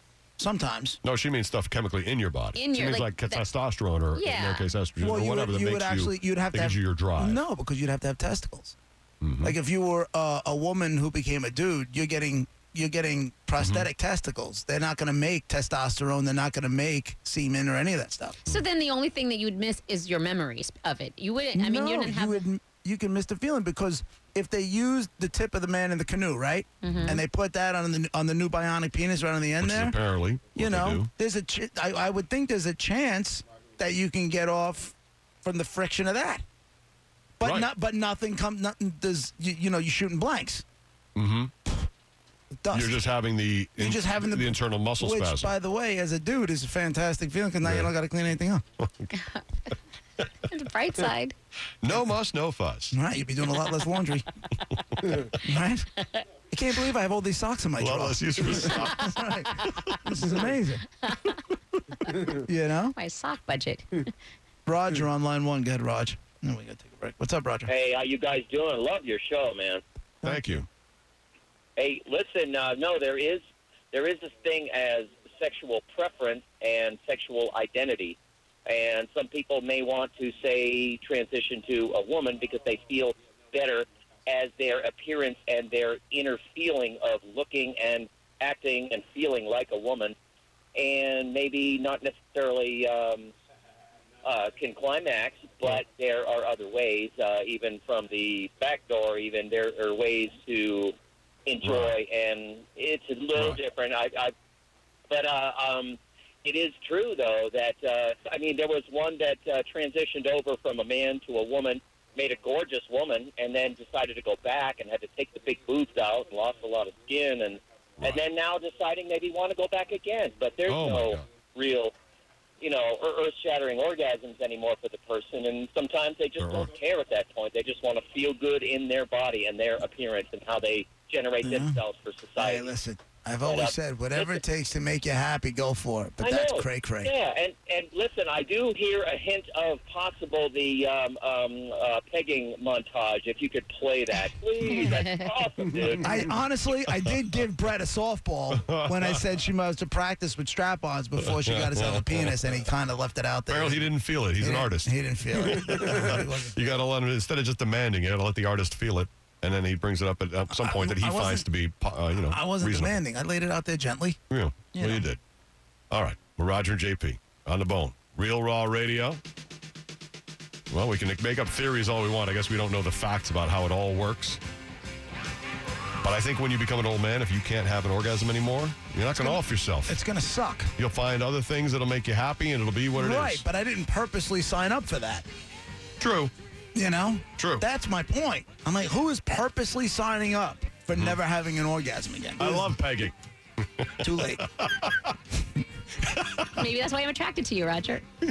Sometimes. No, she means stuff chemically in your body. In she your- means like, like that- testosterone or in Yeah. their case estrogen or you whatever would, that you makes would actually you would have that to gives have you your drive. Mm-hmm. No, because you'd have to have testicles. Like if you were uh, a woman who became a dude, you're getting you're getting Mm-hmm. prosthetic testicles. They're not going to make testosterone. They're not going to make semen or any of that stuff. So then the only thing that you'd miss is your memories of it. You wouldn't. I mean, no, you wouldn't have. would, you can miss the feeling because if they used the tip of the man in the canoe, right, Mm-hmm. and they put that on the on the new bionic penis right on the end Which is there, apparently what you they know, do. there's a ch- I, I would think there's a chance that you can get off from the friction of that. But Right. not but nothing come nothing does you, you know you're shooting blanks. Mm-hmm. Dust. You're just having the You're in- just having the, internal muscle which, spasm. by the way, as a dude, is a fantastic feeling because now you Yeah. don't got to clean anything up. All the bright side. no muss, no fuss. right, you'd be doing a lot less laundry. right? I can't believe I have all these socks in my A lot drawer. less use for socks. Right. This is amazing. you know, My sock budget. Roger on line one. Go ahead, Rog. Then we gotta take a break. What's up, Roger? Hey, how you guys doing? Love your show, man. Thank you. Hey, listen, uh, no, there is there is this thing as sexual preference and sexual identity, and some people may want to say transition to a woman because they feel better as their appearance and their inner feeling of looking and acting and feeling like a woman, and maybe not necessarily um, uh, can climax, but there are other ways, uh, even from the back door. Even there are ways to enjoy, Right. and it's a little Right. different. I, I but uh, um, it is true though that uh, I mean there was one that uh, transitioned over from a man to a woman, made a gorgeous woman, and then decided to go back and had to take the big boobs out and lost a lot of skin, and Right. and then now deciding maybe want to go back again. But there's Oh, my no God. real you know, earth shattering orgasms anymore for the person. And sometimes they just There don't are. care at that point. They just want to feel good in their body and their appearance and how they generate themselves for society. Hey, listen. I've always up. said whatever it takes to make you happy, go for it. But I that's know. cray cray. Yeah, and, and listen, I do hear a hint of possible the um, um, uh, pegging montage. If you could play that, please. That's awesome, dude. I honestly, I did give Brett a softball when I said she must have practiced with strap-ons before she got herself a penis, and he kind of left it out there. Apparently, he didn't feel it. He's an artist. He didn't feel it. He wasn't- You got to let him, instead of just demanding, you got to let the artist feel it. And then he brings it up at, at some point that he I wasn't- finds to be, uh, you know, I wasn't reasonable. demanding. I laid it out there gently. Yeah. You well, know. you did. All right. We're Roger and JP on the bone. Real Raw Radio. Well, we can make up theories all we want. I guess we don't know the facts about how it all works. But I think when you become an old man, if you can't have an orgasm anymore, you're not going to off yourself. It's gonna suck. You'll find other things that'll make you happy, and it'll be what it is. right, but I didn't purposely sign up for that. True. You know? True. That's my point. I'm like, who is purposely signing up for never having an orgasm again? Mm-hmm. I love pegging. Too late. Maybe that's why I'm attracted to you, Roger.